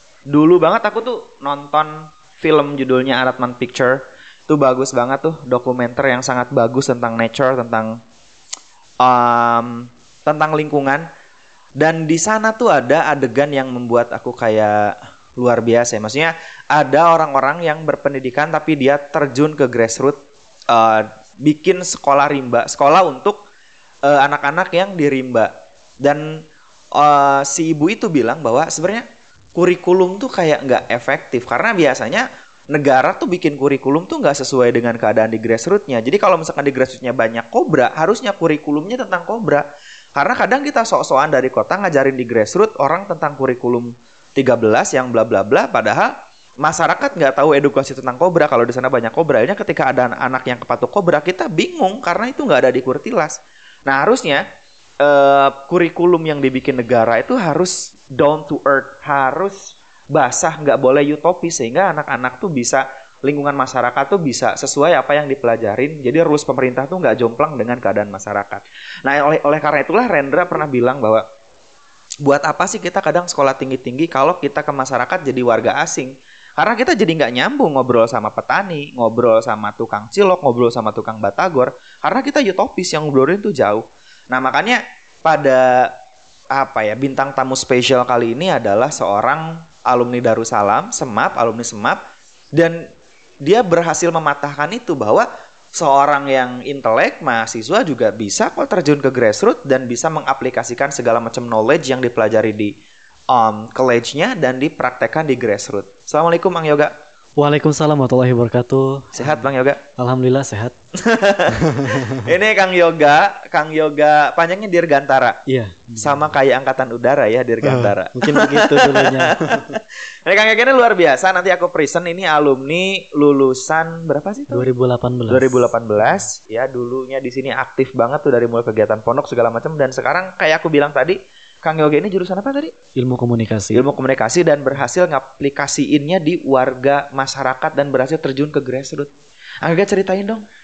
Dulu banget aku tuh nonton film judulnya Aratman Picture. Itu bagus banget tuh, dokumenter yang sangat bagus tentang nature, tentang um, tentang lingkungan. Dan di sana tuh ada adegan yang membuat aku kayak luar biasa. ya. Maksudnya ada orang-orang yang berpendidikan tapi dia terjun ke grassroots, uh, bikin sekolah rimba, sekolah untuk uh, anak-anak yang di rimba. Dan uh, si ibu itu bilang bahwa sebenarnya kurikulum tuh kayak nggak efektif karena biasanya negara tuh bikin kurikulum tuh nggak sesuai dengan keadaan di grassrootsnya. Jadi kalau misalkan di grassrootsnya banyak kobra, harusnya kurikulumnya tentang kobra. Karena kadang kita sok-sokan dari kota ngajarin di grassroots orang tentang kurikulum 13 yang bla bla bla, padahal masyarakat nggak tahu edukasi tentang kobra. Kalau di sana banyak kobra, akhirnya ketika ada anak yang kepatuk kobra, kita bingung karena itu nggak ada di kurtilas. Nah harusnya eh, kurikulum yang dibikin negara itu harus down to earth, harus basah, nggak boleh utopis sehingga anak-anak tuh bisa lingkungan masyarakat tuh bisa sesuai apa yang dipelajarin. Jadi rules pemerintah tuh nggak jomplang dengan keadaan masyarakat. Nah oleh oleh karena itulah Rendra pernah bilang bahwa buat apa sih kita kadang sekolah tinggi-tinggi kalau kita ke masyarakat jadi warga asing? Karena kita jadi nggak nyambung ngobrol sama petani, ngobrol sama tukang cilok, ngobrol sama tukang batagor. Karena kita utopis yang ngobrolin tuh jauh. Nah makanya pada apa ya bintang tamu spesial kali ini adalah seorang alumni Darussalam, Semap, alumni Semap, dan dia berhasil mematahkan itu bahwa seorang yang intelek mahasiswa juga bisa kok terjun ke grassroots dan bisa mengaplikasikan segala macam knowledge yang dipelajari di um, college-nya dan dipraktekkan di grassroots. Assalamualaikum Bang Yoga. Waalaikumsalam warahmatullahi wabarakatuh. Sehat Bang Yoga? Alhamdulillah sehat. Ini Kang Yoga, Kang Yoga panjangnya Dirgantara. Iya. Sama kayak angkatan udara ya Dirgantara. Mungkin begitu dulunya. Ini Kang Yoga ini luar biasa. Nanti aku present ini alumni lulusan berapa sih? tuh? 2018. 2018 ya dulunya di sini aktif banget tuh dari mulai kegiatan pondok segala macam dan sekarang kayak aku bilang tadi Kang Yoga ini jurusan apa tadi? Ilmu komunikasi. Ilmu komunikasi dan berhasil ngaplikasiinnya di warga masyarakat dan berhasil terjun ke grassroots. Kang Yoga ceritain dong.